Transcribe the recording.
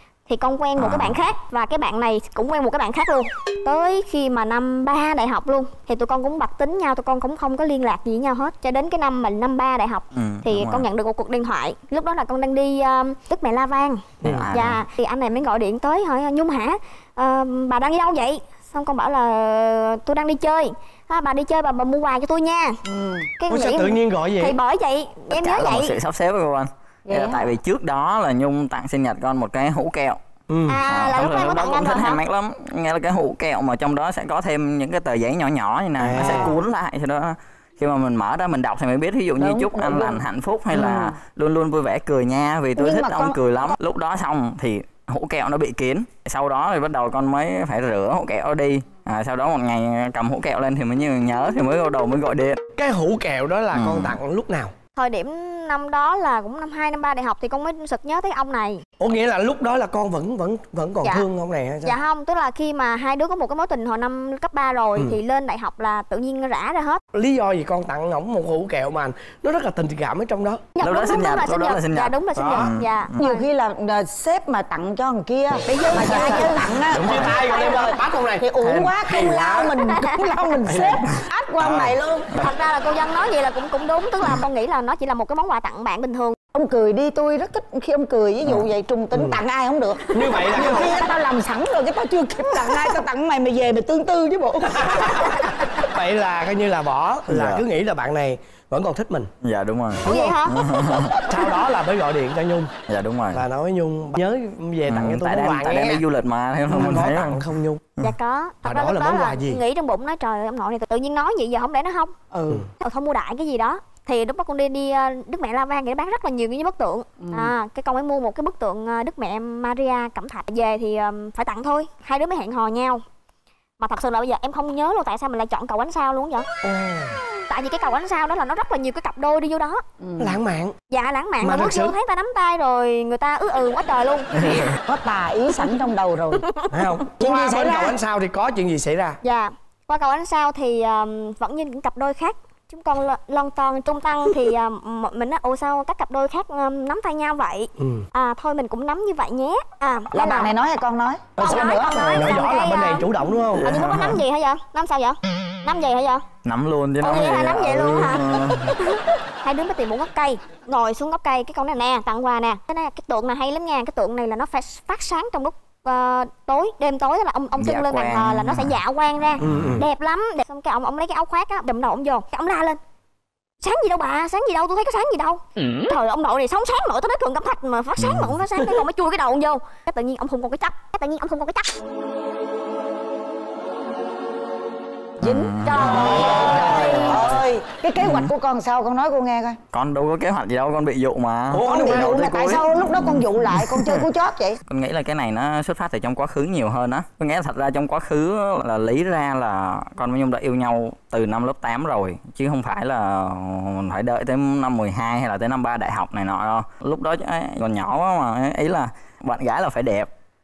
thì con quen một À. cái bạn khác và cái bạn này cũng quen một cái bạn khác luôn. Tới khi mà năm ba đại học luôn thì tụi con cũng bật tính nhau tụi con cũng không có liên lạc gì với nhau hết. Cho đến cái năm mình năm ba đại học Ừ, thì con rồi. nhận được một cuộc điện thoại. Lúc đó là con đang đi um, Đức Mẹ La Vang. Dạ thì anh này mới gọi điện tới hỏi nhung hả? Ờ, bà đang đi đâu vậy? Xong con bảo là tôi đang đi chơi. À, bà đi chơi bà, bà mua quà cho tôi nha. Cái Ủa sao tự nhiên gọi vậy? thì bởi vậy em nhớ vậy. sự sắp xếp của con Vậy Là hả? tại vì trước đó là Nhung tặng sinh nhật con một cái hũ kẹo. Ừ. à là Ờ, lúc đó cũng thích hả? handmade lắm. Nghe là cái hũ kẹo mà trong đó sẽ có thêm những cái tờ giấy nhỏ nhỏ như này nó sẽ À. cuốn lại sau đó khi mà mình mở ra mình đọc thì mới biết ví dụ như Đúng, chúc đúng, anh lành hạnh phúc hay là luôn luôn vui vẻ cười nha vì tôi Nhưng thích ông con- cười lắm. lúc đó xong thì hũ kẹo nó bị kín sau đó thì bắt đầu con mới phải rửa hũ kẹo đi. À, sau đó một ngày cầm hũ kẹo lên thì mới như nhớ thì mới đầu mới gọi điện. Cái hũ kẹo đó là Ừ. con tặng lúc nào thời điểm năm đó là cũng năm hai năm ba đại học thì con mới sực nhớ tới ông này. Ủa nghĩa là lúc đó là con vẫn vẫn vẫn còn Dạ. thương ông này hay sao? Dạ không tức là khi mà hai đứa có một cái mối tình hồi năm cấp 3 rồi Ừ. thì lên đại học là tự nhiên rã ra hết. Lý do gì con tặng ổng một hũ kẹo mà nó rất là tình cảm ở trong đó? Dạ, Lúc đó đúng, sinh đúng, đúng nhật, là lúc đó là sinh dạ nhật. đúng là sinh nhật Ừ. dạ nhiều khi là là sếp mà tặng cho thằng kia bị dư mà dạ chứ tặng á. Chia tay rồi em ơi bắt ông này. Thì uổng quá quá. lao mình công lao mình xếp ách qua ông này luôn. Thật ra là cô dân nói vậy là cũng cũng đúng tức là con nghĩ là nó chỉ là một cái món quà tặng bạn bình thường. Ông cười đi tôi rất thích khi ông cười ví dụ vậy trùng tính tặng ai không được. Như vậy là khi tao làm sẵn rồi cái tao chưa kịp tặng ai tao tặng mày mày về mày tương tư với bộ. Vậy là coi như là bỏ Là Dạ. cứ nghĩ là bạn này vẫn còn thích mình. Dạ đúng rồi. Ủa vậy hả? Sau đó là mới gọi điện cho Nhung. Dạ đúng rồi. Là nói Nhung nhớ về tặng Ừ, cho tôi tại món đang quà tại đang đi du lịch mà thế không có thấy. tặng không Nhung? Dạ có. Hồi Thật đó là món quà gì? nghĩ trong bụng nói trời ơi, ông nội này tự nhiên nói vậy giờ không để nó không ừ. Ờ, thôi mua đại cái gì đó thì lúc đó con đi đi ờ, Đức Mẹ La Vang thì nó bán rất là nhiều những bức tượng. À cái con mới mua một cái bức tượng ờ, Đức Mẹ Maria Cẩm Thạch. Về thì ờm, phải tặng thôi hai đứa mới hẹn hò nhau. Mà thật sự là bây giờ em không nhớ luôn tại sao mình lại chọn cầu ánh sao luôn vậy tại vì cái cầu ánh sao đó là nó rất là nhiều cái cặp đôi đi vô đó. Lãng mạn. Dạ lãng mạn. Mà bước sự- vô thấy ta nắm tay rồi người ta ứ ừ quá trời luôn. Có tà ý sẵn trong đầu rồi. Thấy không? Chuyện gì Qua xảy bên ra? cầu ánh sao thì có chuyện gì xảy ra? Dạ qua cầu ánh sao thì ờm, vẫn như những cặp đôi khác chúng con lo- lon ton trung tăng thì m- mình nói ồ sao các cặp đôi khác à, nắm tay nhau vậy? Ừ. À thôi mình cũng nắm như vậy nhé. À là bạn này nói hay con nói? Con sao nói, nữa? con nói, nhỏ xong nhỏ là cái, bên này à, chủ động đúng không? À, nhưng lúc đó nắm gì hả vậy nắm sao vậy nắm gì hả vậy nắm luôn chứ nắm vậy gì hả? Nắm vậy Ừ, luôn hả? ừ. hai đứa mới tìm một gốc cây. Ngồi xuống gốc cây cái con này nè tặng quà nè. Cái này cái tượng này hay lắm nha. Cái tượng này là nó phải phát sáng trong lúc ờ, tối đêm tối là ông ông Dạ trưng lên bàn thờ là nó sẽ dạ quang ra. Ừ, ừ. đẹp lắm. Đẹp. Xong cái ông ông lấy cái áo khoác á đùm đầu ông vô. Cái ông la lên. Sáng gì đâu bà? Sáng gì đâu? Tôi thấy có sáng gì đâu. Trời ông nội này sống sáng nội tới đất cường cẩm thạch mà phát sáng mà ông phát sáng. Cái con mới chui cái đầu ông vô. Cái tự nhiên ông không còn cái chắc cái tự nhiên ông không còn cái chắc dính. Trời ơi. Cái kế hoạch của con sao con nói cô nghe coi. Con đâu có kế hoạch gì đâu con bị dụ mà. Ủa, con bị dụ mà tại sao lúc đó con dụ lại con chơi cú chót vậy? Con nghĩ là cái này nó xuất phát từ trong quá khứ nhiều hơn á. Có nghĩa là thật ra trong quá khứ là lý ra là con với nhung đã yêu nhau từ năm lớp 8 rồi chứ không phải là phải đợi tới năm 12 hay là tới năm ba đại học này nọ đâu. Lúc đó còn nhỏ quá mà ý là bạn gái là phải đẹp